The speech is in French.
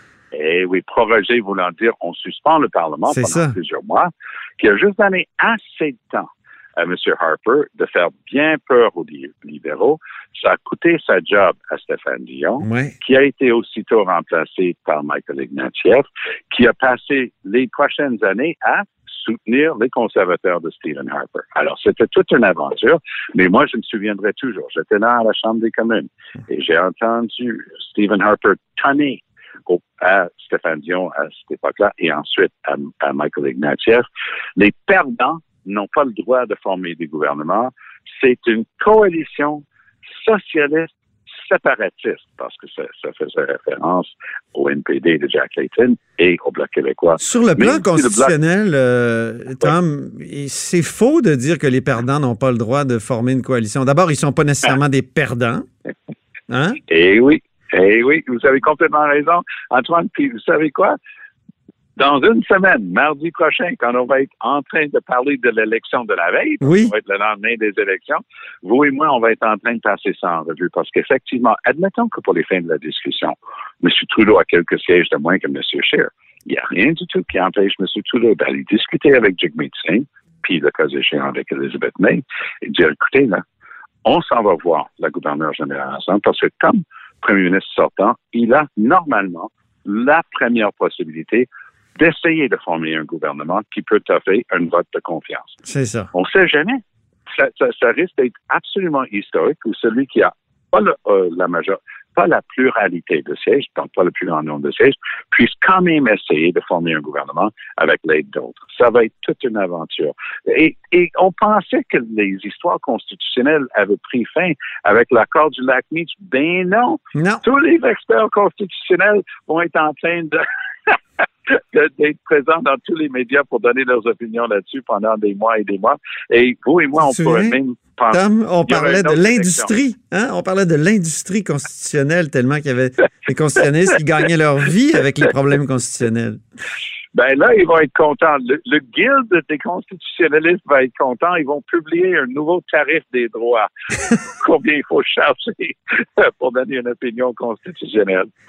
Et oui, proroger voulant dire on suspend le Parlement pendant ça. plusieurs mois, qui a juste donné assez de temps à M. Harper de faire bien peur aux li- libéraux. Ça a coûté sa job à Stéphane Dion, Oui. qui a été aussitôt remplacé par Michael Ignatieff, qui a passé les prochaines années à soutenir les conservateurs de Stephen Harper. Alors, c'était toute une aventure, mais moi, je me souviendrai toujours. J'étais là à la Chambre des communes et j'ai entendu Stephen Harper tonner au- à Stéphane Dion à cette époque-là et ensuite à, à Michael Ignatieff. Les perdants n'ont pas le droit de former des gouvernements. C'est une coalition socialiste séparatiste parce que ça, ça faisait référence au NPD de Jack Layton et au Bloc québécois. Sur le Mais plan si le Bloc- constitutionnel, euh, Tom, c'est faux de dire que les perdants n'ont pas le droit de former une coalition. D'abord, ils ne sont pas nécessairement des perdants. Hein? Eh oui, eh oui, vous avez complètement raison, Antoine. Puis vous savez quoi? Dans une semaine, mardi prochain, quand on va être en train de parler de l'élection de la veille, Oui. qu'on va être le lendemain des élections, vous et moi, on va être en train de passer ça en revue. Parce qu'effectivement, admettons que pour les fins de la discussion, M. Trudeau a quelques sièges de moins que M. Scheer. Il n'y a rien du tout qui empêche M. Trudeau d'aller discuter avec Jagmeet Singh, puis le cas échéant avec Elizabeth May, et dire, écoutez, là, on s'en va voir la gouverneure générale ensemble, parce que comme premier ministre sortant, il a normalement la première possibilité d'essayer de former un gouvernement qui peut offrir un vote de confiance. C'est ça. On ne sait jamais. Ça, ça- ça risque d'être absolument historique où celui qui a pas le- euh, la majeure, pas la pluralité de sièges, donc pas le plus grand nombre de sièges, puisse quand même essayer de former un gouvernement avec l'aide d'autres. Ça va être toute une aventure. Et, et on pensait que les histoires constitutionnelles avaient pris fin avec l'accord du lac Meach. Ben non. Non. Tous les experts constitutionnels vont être en train de d'être présents dans tous les médias pour donner leurs opinions là-dessus pendant des mois et des mois. Et vous et moi, on pourrait même. Tom, on parlait de l'industrie. Hein? On parlait de l'industrie constitutionnelle tellement qu'il y avait des constitutionnalistes qui gagnaient leur vie avec les problèmes constitutionnels. Ben là, ils vont être contents. Le, le guild des constitutionnalistes va être content. Ils vont publier un nouveau tarif des droits. Combien il faut charger pour donner une opinion constitutionnelle.